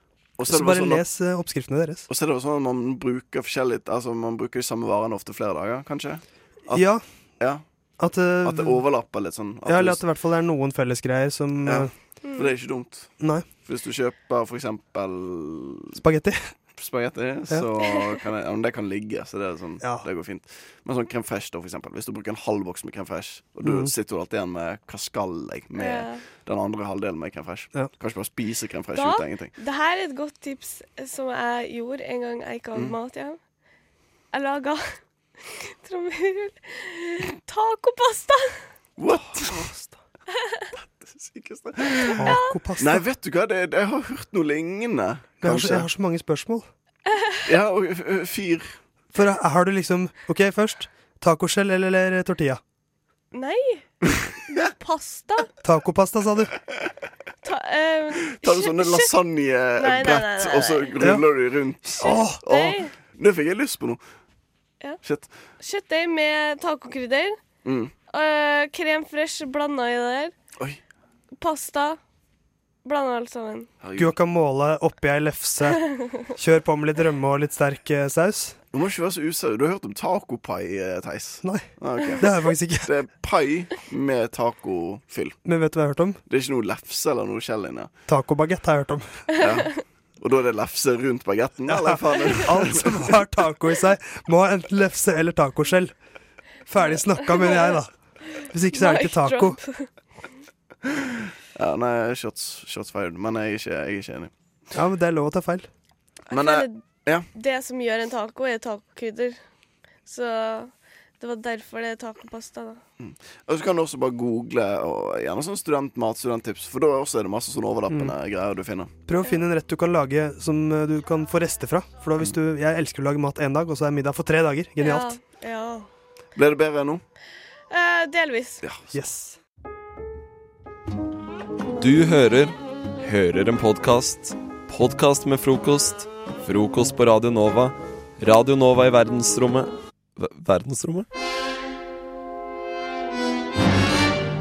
Og så Så er det bare bare sånn at, les eh, oppskriftene deres. og så er det jo sånn at man bruker forskjellig Altså man bruker de samme varene ofte flere dager, kanskje? At- Ja, Ja. at, eh, At det overlapper litt sånn. At ja, du- eller at det i hvert fall er noen fellesgreier som Ja. eh, for det er ikke dumt. Nei, Hvis du kjøper for eksempel spagetti. spagetti, så kan jeg, ja, men det kan ligge. Så det, er sånn, Ja. det går fint. Men sånn crème fraiche, da, for eksempel. Hvis du bruker en halv boks med crème fraiche, og du Mm. sitter jo alltid igjen med hva skal jeg med Ja. den andre halvdelen med crème fraiche. Ja. Kanskje bare spise crème fraiche Da- uten ingenting. Det her er et godt tips som jeg gjorde en gang jeg Mm. ikke hadde mat igjen. Jeg laga trommehull tacopasta. What?! Det er det sykeste. Nei, Tacopasta. vet du hva, det, det, jeg har hørt noe lignende. Jeg har, så, Kanskje. jeg har så mange spørsmål. Ja, og ø, ø, fyr For eh, har du liksom OK, først. Tacoskjell eller, eller eh, tortilla? Nei, det er pasta. Tacopasta, sa du. Ta, eh, Tar du sånne kjøtt- Nei, nei, nei, lasagnebrett, nei, nei. og så ruller du rundt? Åh, åh, kjøttdeig- Nå fikk jeg lyst på noe. Ja. Shit. Kjøttdeig med tacokrydder. Mm. Uh, krem fresh blanda i det der. Oi. Pasta. Blanda alt sammen. Herregud. Guacamole oppi ei lefse. Kjør på med litt rømme og litt sterk eh, saus. Du må ikke være så usau. Du har hørt om tacopai, eh, Theis? Nei, Ah, ok. det har jeg faktisk ikke. Det er pai med tacofyll. Men vet du hva jeg har hørt om? Det er ikke noe lefse eller noe skjell inni. Tacobagett har jeg hørt om. Ja. Og da er det lefse rundt bagetten? Eller faen er det- Alt som har taco i seg, må ha enten lefse eller tacoskjell. Ferdig snakka, mener jeg, da. Hvis ikke så er det ikke Mic taco. Ja, nei, shots, shots fired. Men jeg er ikke, jeg er ikke enig. Ja, men Det er lov å ta feil. Men Jeg eh, føler ja. det som gjør en taco, er tacokrydder. Så det var derfor det er tacopasta, da. Mm. Og så kan du også bare google og gjerne sånn studentmat, studenttips, for da også er det masse sånn overlappende Mm. greier du finner. Prøv å finne en rett du kan lage som eh, du kan få rester fra. For da hvis du, Jeg elsker å lage mat én dag, og så er middag for tre dager. Genialt. Ja. ja. Ble det bedre nå? Eh, delvis. Ja. Yes. Du hører Hører en podkast. Podkast med frokost. Frokost på Radio Nova. Radio Nova i verdensrommet Ver- Verdensrommet?